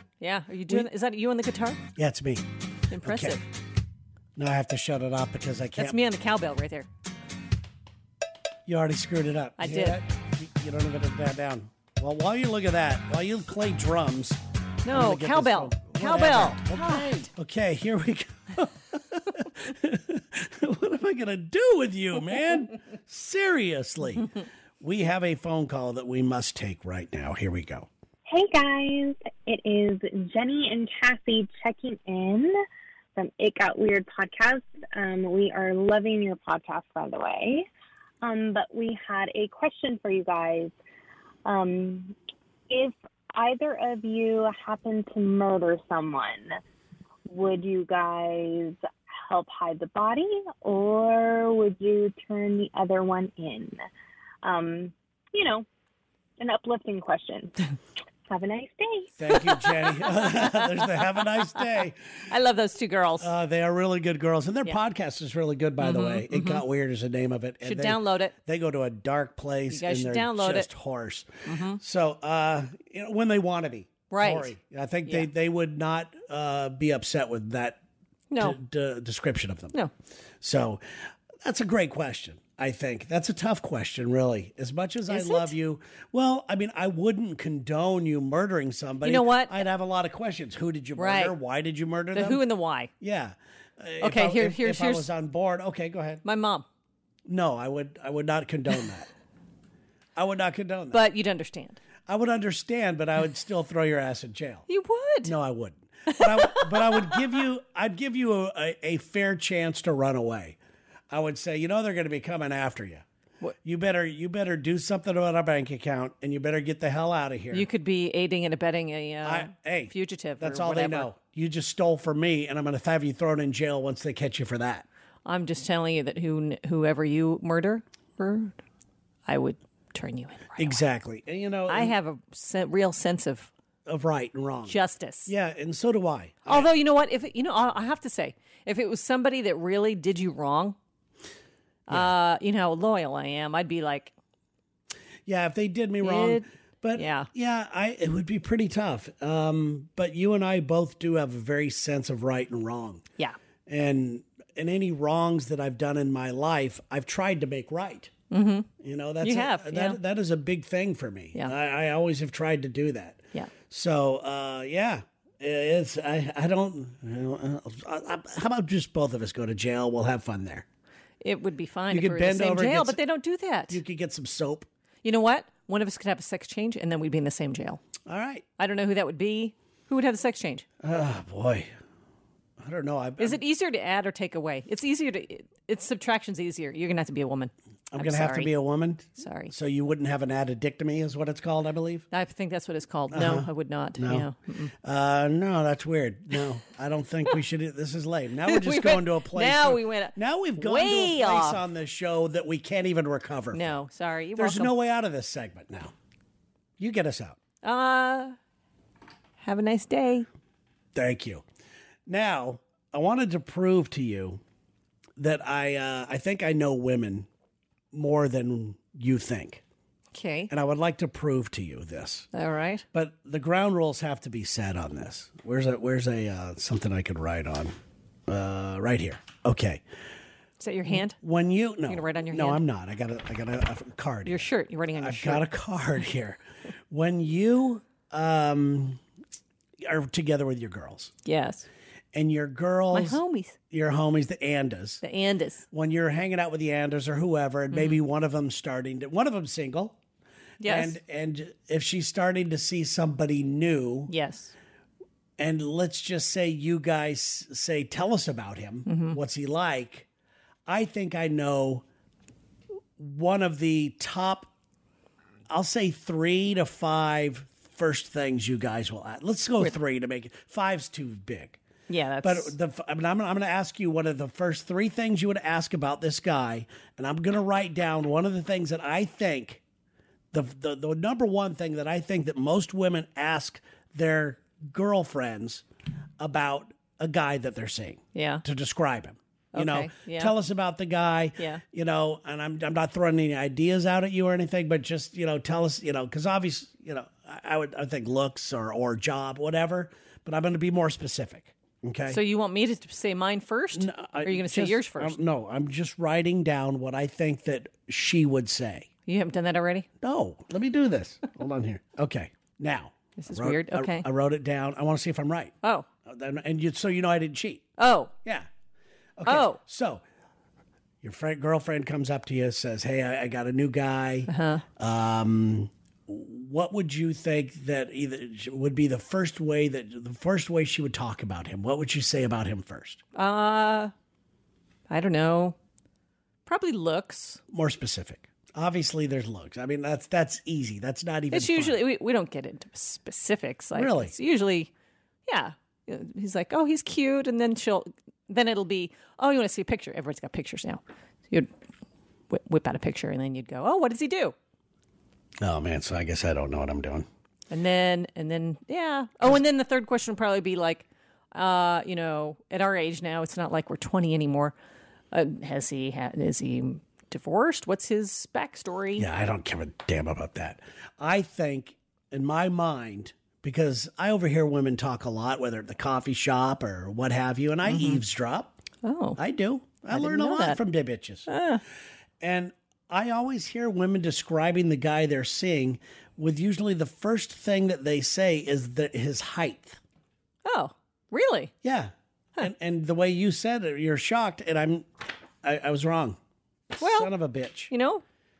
Yeah. Are you doing? is that you on the guitar? Yeah, it's me. Impressive. Okay. Now I have to shut it off because I can't. That's me on the cowbell right there. You already screwed it up. I You hear did. that? You, you don't even have that down. Well, while you look at that, while you play drums, I'm No, gonna get this Oh, cowbell. phone- Cowbell. Whatever. Okay. okay, here we go. what am I going to do with you, man? Seriously. we have a phone call that we must take right now. Here we go. Hey guys, it is Jenny and Cassie checking in from It Got Weird podcast. Um, we are loving your podcast, by the way. Um, but we had a question for you guys. Um, if either of you happened to murder someone, would you guys help hide the body or would you turn the other one in? Um, you know, an uplifting question. Have a nice day. Thank you, Jenny. There's the have a nice day. I love those two girls. Uh, they are really good girls, and their podcast is really good, by the way. It got weird is the name of it. and Mm-hmm. Should they- download it. They go to a dark place You and guys should they're download just it. Mm-hmm. hoarse. So uh, you know, when they want to be, Right. Corey. I think they they would not uh, be upset with that No. d- description of them. No. So that's a great question. I think that's a tough question, really. As much as Is I it? love you, well, I mean, I wouldn't condone you murdering somebody. You know what? I'd have a lot of questions. Who did you Right. murder? Why did you murder The them? who and the why. Yeah. Uh, if Okay, I- here- if, here's- if here's- I was on board. Okay, go ahead. My mom. No, I would I would not condone that. I would not condone that. But you'd understand. I would understand, but I would still throw your ass in jail. You would. No, I wouldn't. But I, would- but I would give you I'd give you a, a, a fair chance to run away. I would say, you know, they're going to be coming after you. You better you better do something about our bank account, and you better get the hell out of here. You could be aiding and abetting a uh, I- hey, fugitive. That's or all whatever. they know. You just stole from me, and I'm going to have you thrown in jail once they catch you for that. I'm just telling you that who, whoever you murder, murdered, I would turn you in. Right. Exactly. And you know, I have a sen- real sense of of right and wrong. justice. Yeah, and so do I. Although you know what, if it- you know, I I have to say, if it was somebody that really did you wrong, uh, you know how loyal I am. I'd be like, Yeah, if they did me wrong. It- but yeah. yeah, yeah, I it would be pretty tough. Um, but you and I both do have a very sense of right and wrong, yeah, and and any wrongs that I've done in my life, I've tried to make right. Mm-hmm. You know, that's You a- have, that yeah. that is a big thing for me. Yeah. I, I always have tried to do that. yeah. So uh, yeah, it's I I don't. You know, uh, I, I- how about just both of us go to jail? We'll have fun there. It would be fine if could we were in the bend same over and jail, get but they don't do that. You could get some soap. you know what? One of us could have a sex change, and then we'd be in the same jail. All right. I don't know who that would be. Who would have the sex change? Oh boy, I don't know. I, Is it easier to add or take away? It's easier to. It's subtraction's easier. You're gonna have to be a woman. I'm, going to have to sorry. be a woman. Sorry, So you wouldn't have an addictomy, is what it's called, I believe. I think that's what it's called. No, Uh-huh. I would not. No. Uh, no, that's weird. No, I don't think we should. e-, This is lame. Now we're just We going went- to a place. now where- we went Now we've gone to way a place off. on this show that we can't even recover. from. No, sorry. You're there's welcome. no way out of this segment now. You get us out. Uh, have a nice day. Thank you. Now I wanted to prove to you that I uh, I think I know women more than you think, Okay. and I would like to prove to you this. All right. But the ground rules have to be set on this. Where's a where's a uh, something I could write on? Uh, right here. Okay. Is that your Mm-hmm. hand? When you no, you gonna write on your no, hand? I'm not. I got a I got a, a card. Your here. shirt. You're writing on your I've shirt. got a card here. when you um are together with your girls Yes. and your My girls, homies, your homies, the Andas. the Andes. when you're hanging out with the Andas or whoever, and maybe one of them starting to one of them single, Mm-hmm. Yes. and and if she's starting to see somebody new, yes. and let's just say you guys say tell us about him what's he like i think i know one of the top i'll say three to five first things you guys will ask? Let's go three to make it. Five's too big. Yeah, But that's the, I mean, I'm, gonna- I'm going to ask you one of the first three things you would ask about this guy, and I'm going to write down one of the things that I think, the, the the number one thing that I think that most women ask their girlfriends about a guy that they're seeing yeah. to describe him. You know, Okay, yeah. tell us about the guy. Yeah. You know, and I'm I'm not throwing any ideas out at you or anything, but just you know, tell us. You know, because obviously, you know, I, I would I think looks or or job whatever, but I'm going to be more specific. Okay. So you want me to say mine first? or I- are you going to say just- yours first? um, no, I'm just writing down what I think that she would say. you haven't done that already? No, let me do this. Hold on here. Okay, now this is weird. Okay. I, wrote it down. I want to see if I'm right. Oh. Uh, then- And you, so you know I didn't cheat. Oh. Yeah. Okay. Oh. So your friend girlfriend comes up to you says, "Hey, I, I got a new guy. Uh-huh. Um, what would you think that either would be the first way that the first way she would talk about him? What would you say about him first? Uh I don't know. Probably looks. More specific. Obviously, there's looks. I mean, that's that's easy. That's not even. It's fun. usually we, we don't get into specifics like Really? it's usually yeah. He's like, "Oh, he's cute." And then she'll then it'll be, "Oh, you want to see a picture?" Everyone's got pictures now. You'd whi- whip out a picture and then you'd go, "Oh, what does he do?" Oh man, so I guess I don't know what I'm doing. And then and then yeah. Oh, and then the third question would probably be like, uh, you know, at our age now, it's not like we're twenty anymore. Uh, has he ha- is he divorced? What's his backstory? Yeah, I don't give a damn about that. I think in my mind, because I overhear women talk a lot, whether at the coffee shop or what have you, and I eavesdrop. Oh, I do. I, learn a Mm-hmm. know lot that. Ah. from dead bitches. And I always hear women describing the guy they're seeing with usually the first thing that they say is that his height. oh, really? Yeah. And, and the way you said it, you're shocked, and I'm, I, I was wrong. Well- Son of a bitch. You know,